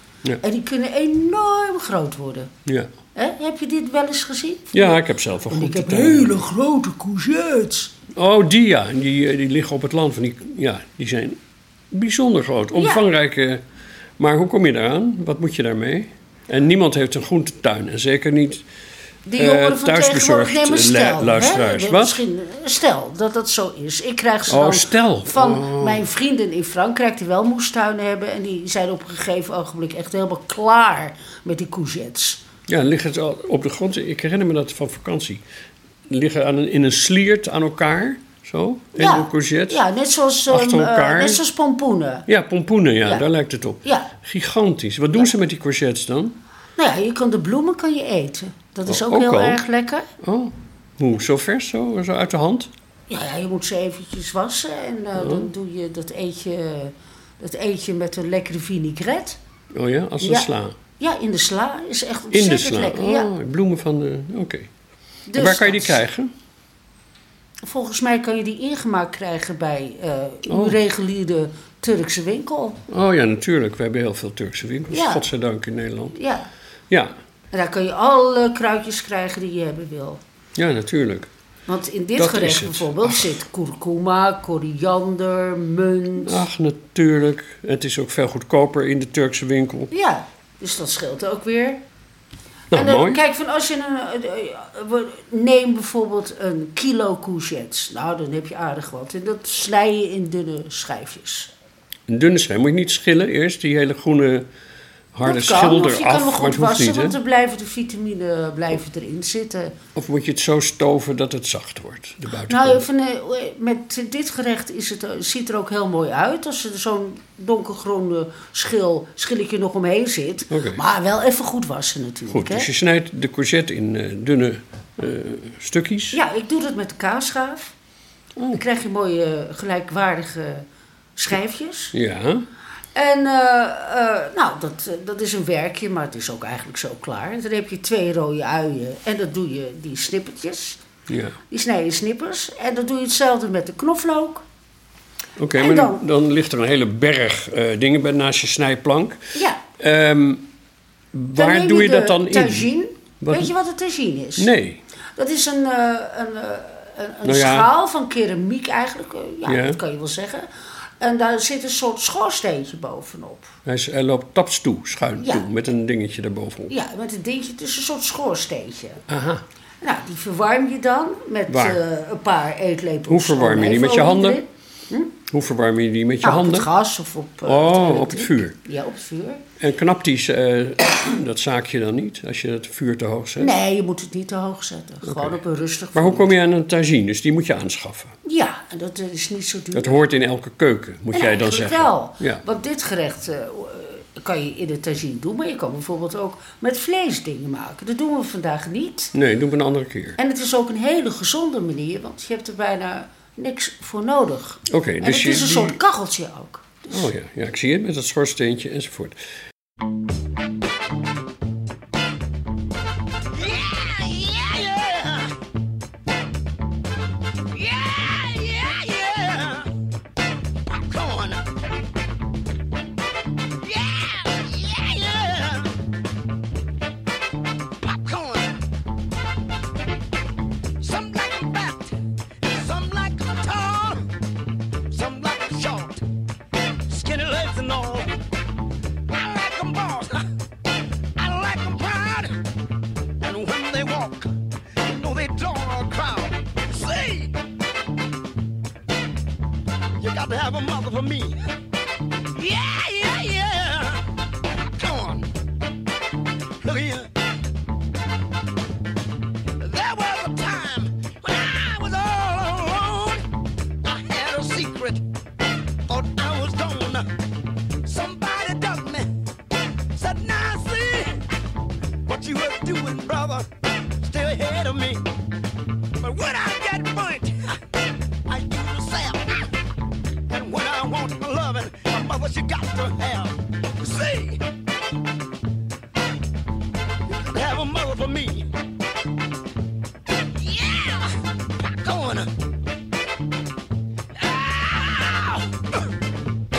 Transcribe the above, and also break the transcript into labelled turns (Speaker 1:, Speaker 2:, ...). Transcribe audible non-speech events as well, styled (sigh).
Speaker 1: Ja.
Speaker 2: En die kunnen enorm groot worden.
Speaker 1: Ja.
Speaker 2: Hè? Heb je dit wel eens gezien?
Speaker 1: ja, ik heb zelf een
Speaker 2: En
Speaker 1: goed
Speaker 2: ik heb
Speaker 1: tuin.
Speaker 2: hele grote courgettes.
Speaker 1: Oh, die ja. Die, eh, die liggen op het land. Van die, ja, die zijn bijzonder groot. Omvangrijk. eh, Maar hoe kom je daaraan? Wat moet je daarmee? En niemand heeft een groentetuin. En zeker niet...
Speaker 2: De
Speaker 1: Eh,
Speaker 2: jongeren van
Speaker 1: thuisbezorgd,
Speaker 2: tegenwoordig nemen
Speaker 1: eh,
Speaker 2: stel.
Speaker 1: lu- luisteraars.
Speaker 2: hè?
Speaker 1: Wat?
Speaker 2: Misschien, eh, stel dat dat zo is. Ik krijg ze
Speaker 1: Oh,
Speaker 2: dan
Speaker 1: stel.
Speaker 2: van
Speaker 1: Oh.
Speaker 2: mijn vrienden in Frankrijk die wel moestuinen hebben. En die zijn op een gegeven ogenblik echt helemaal klaar met die courgettes.
Speaker 1: Ja, liggen het al op de grond. Ik herinner me dat van vakantie. Liggen aan een, in een sliert aan elkaar. Zo. En
Speaker 2: ja.
Speaker 1: een courgette.
Speaker 2: Ja, net zoals, ehm,
Speaker 1: Achter
Speaker 2: eh,
Speaker 1: elkaar.
Speaker 2: net zoals pompoenen.
Speaker 1: Ja, pompoenen. Ja,
Speaker 2: Ja.
Speaker 1: daar lijkt het op.
Speaker 2: Ja.
Speaker 1: Gigantisch. Wat doen ze met die courgettes dan?
Speaker 2: Nou ja, je kan de bloemen kan je eten. Dat is
Speaker 1: Oh,
Speaker 2: ook,
Speaker 1: ook
Speaker 2: heel
Speaker 1: al?
Speaker 2: erg lekker.
Speaker 1: Oh, hoe? Zo vers? Zo, zo uit de hand?
Speaker 2: Ja, ja, je moet ze eventjes wassen. En eh, dan doe je dat eetje, dat eetje met een lekkere vinaigrette.
Speaker 1: Oh ja, als een
Speaker 2: Ja.
Speaker 1: sla.
Speaker 2: Ja, in de sla is echt
Speaker 1: In de
Speaker 2: ontzettend
Speaker 1: sla.
Speaker 2: lekker. Ja.
Speaker 1: Oh, bloemen van de... Oké. En
Speaker 2: Dus
Speaker 1: waar kan je die
Speaker 2: dat-
Speaker 1: krijgen?
Speaker 2: Volgens mij kan je die ingemaakt krijgen bij eh, uw
Speaker 1: Oh.
Speaker 2: reguliere Turkse winkel.
Speaker 1: Oh ja, natuurlijk. We hebben heel veel Turkse winkels.
Speaker 2: Ja.
Speaker 1: Godzijdank in Nederland.
Speaker 2: Ja.
Speaker 1: Ja,
Speaker 2: En daar kan je alle kruidjes krijgen die je hebben wil.
Speaker 1: ja natuurlijk.
Speaker 2: Want in dit
Speaker 1: Dat is
Speaker 2: gerecht
Speaker 1: het.
Speaker 2: bijvoorbeeld zit kurkuma, koriander, munt.
Speaker 1: Ach, natuurlijk. Het is ook veel goedkoper in de Turkse winkel.
Speaker 2: Ja, dus dat scheelt ook weer.
Speaker 1: Nou,
Speaker 2: en dan,
Speaker 1: mooi.
Speaker 2: kijk, van als je een, eh, eh, we- neem bijvoorbeeld een kilo courgettes. Nou, dan heb je aardig wat. En dat snij je in dunne schijfjes.
Speaker 1: Een dunne schijn. Moet je niet schillen eerst, die hele groene harde
Speaker 2: Dat kan,
Speaker 1: schilder
Speaker 2: of je
Speaker 1: af,
Speaker 2: kan hem
Speaker 1: maar
Speaker 2: goed
Speaker 1: het hoeft
Speaker 2: wassen,
Speaker 1: niet, hè?
Speaker 2: want dan blijven de vitamine blijven erin zitten.
Speaker 1: Of moet je het zo stoven dat het zacht wordt, de buitenkant?
Speaker 2: Nou, van, eh, met dit gerecht is het, eh, ziet er ook heel mooi uit. Als er zo'n donkergroene schil, schilletje nog omheen zit.
Speaker 1: Oké.
Speaker 2: Maar wel even goed wassen natuurlijk.
Speaker 1: Goed,
Speaker 2: hè?
Speaker 1: dus je snijdt de courgette in eh, dunne eh, stukjes.
Speaker 2: Ja, ik doe dat met de kaasschaaf. Dan krijg je mooie eh, gelijkwaardige schijfjes.
Speaker 1: Ja.
Speaker 2: En eh, eh, nou, dat, eh, dat is een werkje, maar het is ook eigenlijk zo klaar. En dan heb je twee rode uien en dan doe je die snippertjes.
Speaker 1: ja.
Speaker 2: Die snij je in snippers. En dan doe je hetzelfde met de knoflook.
Speaker 1: Oké,
Speaker 2: En
Speaker 1: maar dan,
Speaker 2: dan?
Speaker 1: dan ligt er een hele berg eh, dingen bij naast je snijplank.
Speaker 2: Ja,
Speaker 1: Ehm,
Speaker 2: dan
Speaker 1: waar
Speaker 2: neem
Speaker 1: doe je,
Speaker 2: de
Speaker 1: dat dan in?
Speaker 2: tagine.
Speaker 1: Wat-
Speaker 2: Weet je wat een tagine is?
Speaker 1: Nee.
Speaker 2: Dat is een, eh, een, eh, een, een
Speaker 1: Nou ja.
Speaker 2: schaal van keramiek eigenlijk. eh, Ja,
Speaker 1: Ja.
Speaker 2: dat kan je wel zeggen. En daar zit een soort schoorsteentje bovenop.
Speaker 1: Hij, is- hij loopt taps toe, schuin
Speaker 2: Ja.
Speaker 1: toe, met een dingetje daarbovenop.
Speaker 2: Ja, met een dingetje. Het is een soort schoorsteentje.
Speaker 1: Aha.
Speaker 2: Nou, die verwarm je dan met
Speaker 1: Waar?
Speaker 2: eh, een paar eetlepels.
Speaker 1: Hoe verwarm je die? Met je
Speaker 2: olijfolie
Speaker 1: handen?
Speaker 2: erin.
Speaker 1: Hoe verwarm je die met je
Speaker 2: Nou,
Speaker 1: handen?
Speaker 2: Op het gas of op... eh,
Speaker 1: Oh,
Speaker 2: elektriek.
Speaker 1: op het vuur.
Speaker 2: Ja, op het vuur.
Speaker 1: En knapt die, eh, (clears throat) dat zaakje dan niet, als je het vuur te hoog zet?
Speaker 2: Nee, je moet het niet te hoog zetten. Gewoon op een rustig
Speaker 1: Maar hoe
Speaker 2: vuur.
Speaker 1: kom je aan een tagine? Dus die moet je aanschaffen.
Speaker 2: Ja, en dat eh, is niet zo duur.
Speaker 1: Dat hoort in elke keuken, moet
Speaker 2: Ja,
Speaker 1: jij dan
Speaker 2: eigenlijk
Speaker 1: zeggen.
Speaker 2: wel.
Speaker 1: Ja.
Speaker 2: Want dit gerecht eh, kan je in de tagine doen, maar je kan bijvoorbeeld ook met vlees dingen maken. Dat doen we vandaag niet.
Speaker 1: Nee, doe het een andere keer.
Speaker 2: En het is ook een hele gezonde manier, want je hebt er bijna niks voor nodig.
Speaker 1: Oké,
Speaker 2: en
Speaker 1: dus
Speaker 2: het
Speaker 1: je
Speaker 2: is een
Speaker 1: die-
Speaker 2: soort kacheltje ook.
Speaker 1: Oh ja, ja, ik zie het met dat schorsteentje enzovoort.
Speaker 3: Some like 'em fat, some like 'em tall, some like 'em short, skinny legs and all. I like 'em bald, I like 'em proud, and when they walk, you know they draw a crowd. See, you got to have a mother for me. Yeah, yeah, yeah. Come on, look here. There was a time when I was all alone. I had a secret, thought I was gone. Somebody dug me, said, Now see what you were doing, brother, still ahead of me. But when I get burnt, I use myself. And when I want my loving, my mother, she got to have. See, have a mother for me. Yeah! Going.